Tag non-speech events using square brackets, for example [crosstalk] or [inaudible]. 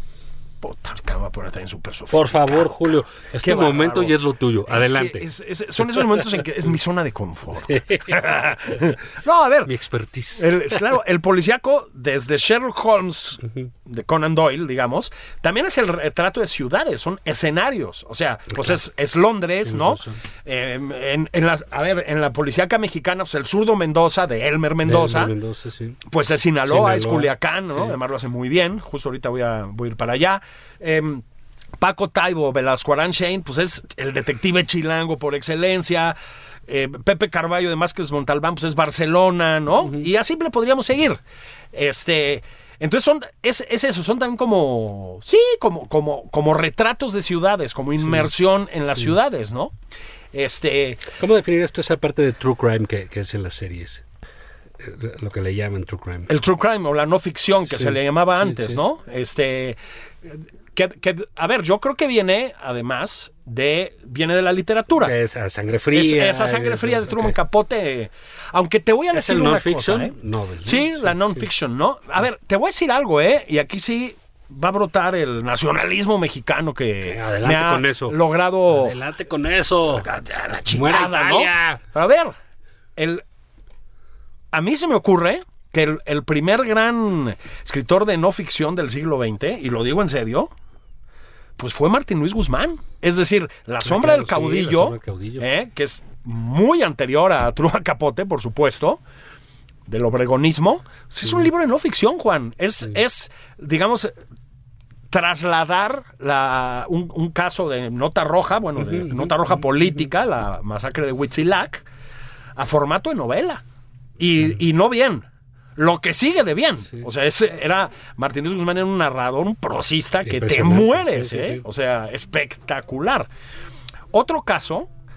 Puta, ahorita me voy a poner también súper Por sofisticado, favor, cabrón. Julio, Qué este momento bárbaro. ya es lo tuyo. Es Adelante. que es- es- son esos momentos en que es mi zona de [laughs] confort. [laughs] no, a ver. Mi expertise. El- es claro, el policíaco, desde Sherlock Holmes de Conan Doyle, digamos, también es el retrato de ciudades, son escenarios. O sea, pues es, es Londres, ¿no? Eh, en, en las, a ver, en la policíaca mexicana, pues el zurdo Mendoza, de Elmer Mendoza, De Mendoza, sí. pues es Sinaloa, es Sinaloa. Culiacán, ¿no? Además lo hace muy bien, justo ahorita voy a, voy a ir para allá. Em, Paco Taibo, Velasco Shane, pues es el detective chilango por excelencia. Eh, Pepe Carballo de Másquez Montalbán, pues es Barcelona, ¿no? Y así le podríamos seguir. Este. Entonces son, es, es eso, son tan como, sí, como, como, como retratos de ciudades, como inmersión en las ciudades, ¿no? Este, ¿Cómo definirías tú esa parte de true crime que, que es en las series? Eh, Lo que le llaman true crime. el true crime o la no ficción que Sí, se le llamaba sí, antes, sí. ¿no? Este que, que- a ver, yo creo que viene además de viene de la literatura. Que es a sangre fría. Es- esa sangre es- fría de Truman ok. Capote. Aunque te voy a ¿Es decir el una non-fiction cosa, ¿eh? novel, no? Sí, la Sí, non-fiction, ¿no? A ver, te voy a decir algo, ¿eh? Y aquí sí va a brotar el nacionalismo mexicano que Adelante me ha con eso. logrado Adelante con eso. a la Muera chingada, ¿no? Italia. Pero a ver, el, a mí se me ocurre que el, el primer gran escritor de no ficción del siglo XX, y lo digo en serio, pues fue Martín Luis Guzmán. Es decir, La Sombra Ah, del claro, sí, La Caudillo, Sombra del Caudillo. ¿eh? que es muy anterior a Truman Capote, por supuesto, del obregonismo. Sí, Es un libro de no ficción, Juan. Es, es digamos, trasladar la, un, un caso de nota roja, bueno, de nota roja política, la masacre de Huitzilac, a formato de novela. Y, y no bien. Lo que sigue de bien. O sea, ese era Martínez Guzmán era un narrador, un prosista que te Impresionante, mueres, sí, sí, ¿eh? sí. O sea, espectacular. Otro caso